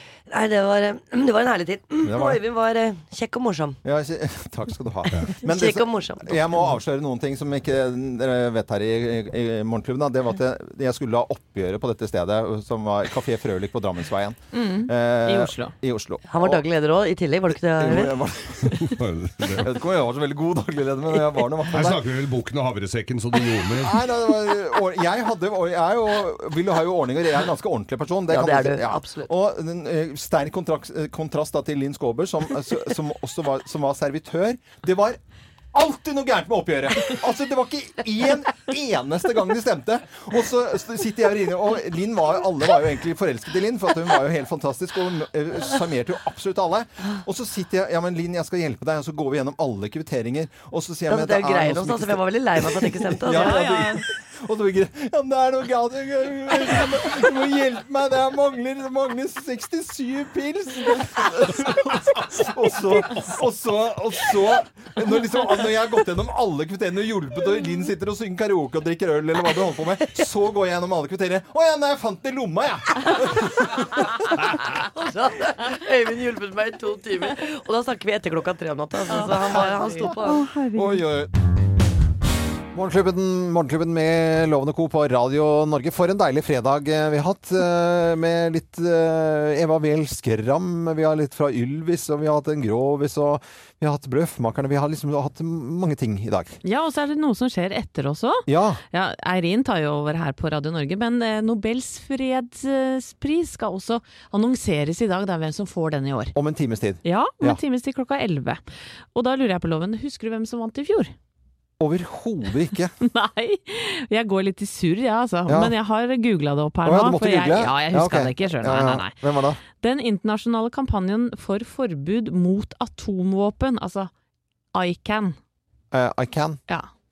Nei, det var, eh, det var en herlig tid. Det var Og det. Øyvind var eh, kjekk og morsom. Ja, kje- takk skal du ha. Men det Kjekk som- og morsom. Jeg må avsløre noen ting som ikke dere vet her i, i, i Morgenklubben. da. Det var at jeg, jeg skulle ha oppgjøret på dette stedet, som var Kafé Frølik på Drammensveien. Eh, Mm. I Oslo. I Oslo. Han var daglig leder òg, i tillegg, var det ikke det? Jo, Øyvind? jeg, var, jeg vet ikke om jeg var så veldig god daglig leder, men jeg var nå i hvert Her fall der. snakker vi vel bukken og havresekken så det ljomer. Nei, nei, det var, or- jeg hadde, og jeg er jo, vil jo ha jo ordninger. Jeg er en ganske ordentlig person. Ja, kan det er si. du, absolutt. Og den, eh, sterk kontrast, eh, kontrast da, til Linn Skåber, som, eh, s- som også var, som var servitør. Det var alltid noe gærent med oppgjøret! Altså, Det var ikke én eneste gang det stemte. Og så så sitter jeg og ringer, og Linn var, alle var jo egentlig forelsket i Linn, for at hun var jo helt fantastisk og eh, sjarmerte jo absolutt alle. Og så sitter jeg ja, men Linn, jeg skal hjelpe deg, og så går vi gjennom alle kvitteringer. Og så sier jeg Altså, men det er jo noe greier som oss, ikke altså. men Jeg var veldig lei meg for at det ikke stemte. Ja, Altså. ja, og så blir det Ja, men det er noe galt. Jeg- jeg- jeg- Du må hjelpe meg. Det er mangler, det mangler 67 pils. og så, og så, og så når, liksom, når jeg har gått gjennom alle kvitteriene og hjulpet, og Linn sitter og synger karaoke og drikker øl, eller hva du holder på med, så går jeg gjennom alle kvitteriene. Å ja, nei, jeg fant det i lomma, jeg. Så hadde Øyvind hjulpet meg i to timer. Og da snakker vi etter klokka tre om natta. Altså, så han, var- han sto på. Oi, oi. Morgenklubben, morgenklubben med Lovende Co. på Radio Norge. For en deilig fredag eh, vi har hatt. eh, Med litt eh, Eva Wehl Skram, vi har litt fra Ylvis, og vi har hatt en Grovis, og vi har hatt Bløffmakerne. Vi har liksom hatt mange ting i dag. Ja, og så er det noe som skjer etter også. Ja. Ja, Eirin tar jo over her på Radio Norge, men eh, Nobels fredspris skal også annonseres i dag. Det er hvem som får den i år. Om en times tid. Ja, om Ja. en times tid klokka 11. Og da lurer jeg på loven, husker du hvem som vant i fjor? Overhodet ikke. Nei, jeg går litt i surr jeg altså, Ja. men jeg har googla det opp her Å ja, nå. du måtte for jeg, google? ja, jeg huska ok. det ikke sjøl, Ja, nei, ja. nei, nei. Hvem var det? Den internasjonale kampanjen for forbud mot atomvåpen, altså ICAN. Eh, I Can? Ja.